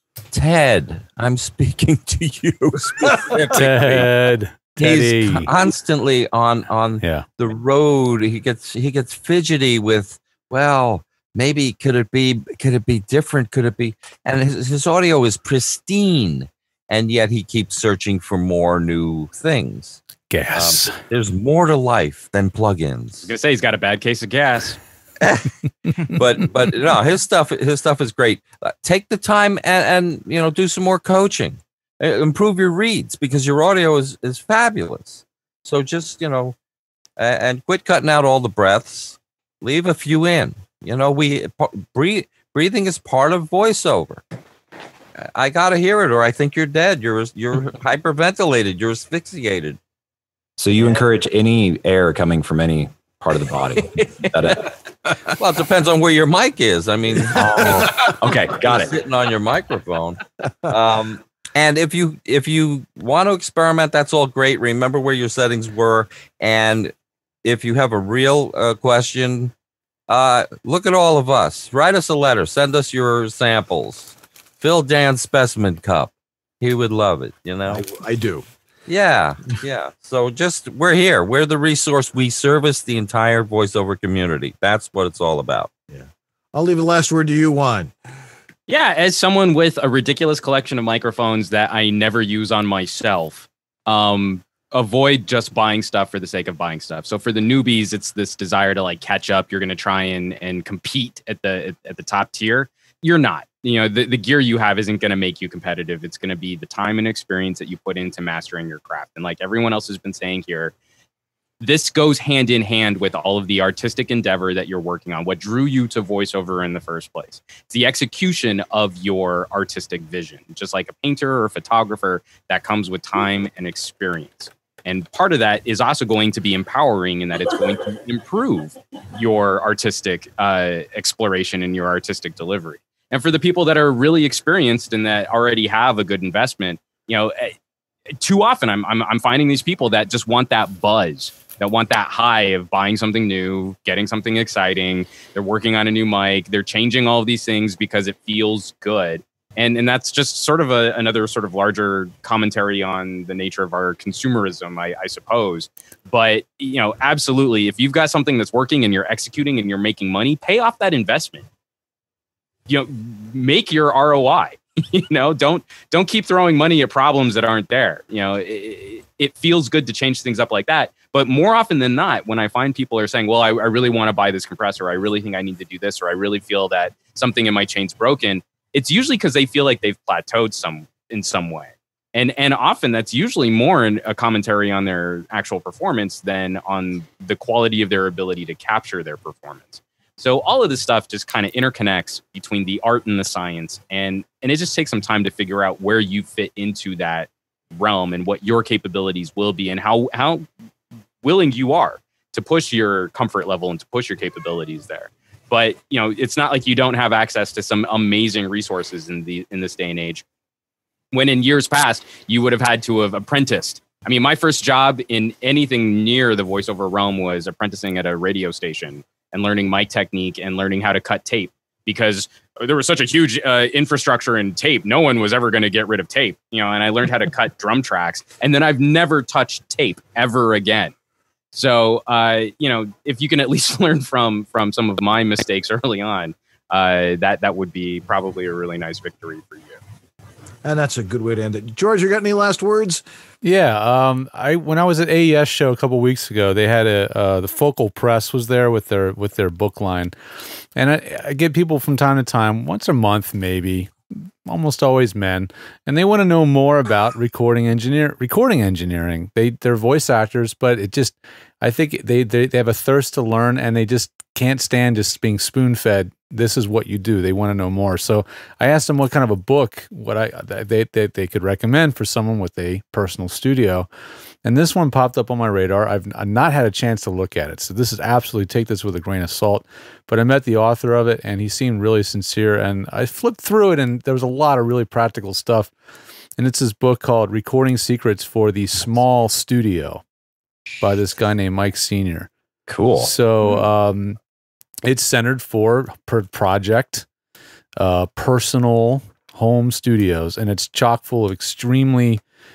Ted, I'm speaking to you specifically. Ted. He's constantly on on Yeah. the road. He gets he gets fidgety with well, maybe could it be could it be different? Could it be? And his, his audio is pristine, and yet he keeps searching for more new things. Gas. Um, there's more to life than plugins. I'm gonna say he's got a bad case of gas. but but no, his stuff his stuff is great. Uh, take the time and, and you know do some more coaching, Uh, improve your reads because your audio is is fabulous. So just you know, a- and quit cutting out all the breaths. Leave a few in. You know, we breathe, breathing is part of voiceover. I gotta hear it, or I think you're dead. You're you're hyperventilated. You're asphyxiated. So you encourage any air coming from any part of the body. It? Well, it depends on where your mic is. I mean, Oh, okay, got it. Sitting on your microphone. Um, and if you if you want to experiment, that's all great. Remember where your settings were, and if you have a real uh, question, uh, look at all of us. Write us a letter. Send us your samples. Fill Dan's specimen cup. He would love it. You know. I do. Yeah, yeah. So just we're here. We're the resource. We service the entire voiceover community. That's what it's all about. Yeah. I'll leave the last word to you, Juan. Yeah, as someone with a ridiculous collection of microphones that I never use on myself, um, avoid just buying stuff for the sake of buying stuff. So for the newbies, it's this desire to like catch up. You're going to try and and compete at the at, at the top tier. You're not. You know, the, the gear you have isn't going to make you competitive. It's going to be the time and experience that you put into mastering your craft. And like everyone else has been saying here, this goes hand in hand with all of the artistic endeavor that you're working on. What drew you to voiceover in the first place? It's the execution of your artistic vision, just like a painter or a photographer that comes with time and experience. And part of that is also going to be empowering in that it's going to improve your artistic uh, exploration and your artistic delivery. And for the people that are really experienced and that already have a good investment, you know, eh, too often I'm, I'm I'm finding these people that just want that buzz, that want that high of buying something new, getting something exciting. They're working on a new mic. They're changing all of these things because it feels good. And and that's just sort of a, another sort of larger commentary on the nature of our consumerism, I, I suppose. But you know, absolutely, if you've got something that's working and you're executing and you're making money, pay off that investment. You know, make your ROI you know don't don't keep throwing money at problems that aren't there. You know it, it feels good to change things up like that. But more often than not when i find people are saying well i, I really want to buy this compressor i really think i need to do this or i really feel that something in my chain's broken it's usually because they feel like they've plateaued some in some way. And and often that's usually more in a commentary on their actual performance than on the quality of their ability to capture their performance so all of this stuff just kind of interconnects between the art and the science, and and it just takes some time to figure out where you fit into that realm and what your capabilities will be, and how how willing you are to push your comfort level and to push your capabilities there. But you know, it's not like you don't have access to some amazing resources in the in this day and age. When in years past you would have had to have apprenticed. I mean, my first job in anything near the voiceover realm was apprenticing at a radio station and learning mic technique and learning how to cut tape because there was such a huge uh, infrastructure in tape. No one was ever going to get rid of tape, you know. And I learned how to cut drum tracks, and then I've never touched tape ever again. So, uh, you know, if you can at least learn from from some of my mistakes early on, uh, that that would be probably a really nice victory for you. And that's a good way to end it. George, you got any last words? Yeah, um, I when I was at AES show a couple weeks ago, they had a uh, the Focal Press was there with their with their book line, and I, I get people from time to time, once a month maybe, almost always men, and they want to know more about recording engineer recording engineering. They they're voice actors, but it just I think they they, they have a thirst to learn, and they just can't stand just being spoon fed. This is what you do. They want to know more. So I asked them what kind of a book what I they they, they could recommend for someone with a personal studio, and this one popped up on my radar. I've, I've not had a chance to look at it, so this is absolutely take this with a grain of salt. But I met the author of it, and he seemed really sincere. And I flipped through it, and there was a lot of really practical stuff. And it's this book called "Recording Secrets for the Small Studio" by this guy named Mike Senior. Cool. So um, it's centered for per project, uh, personal home studios, and it's chock full of extremely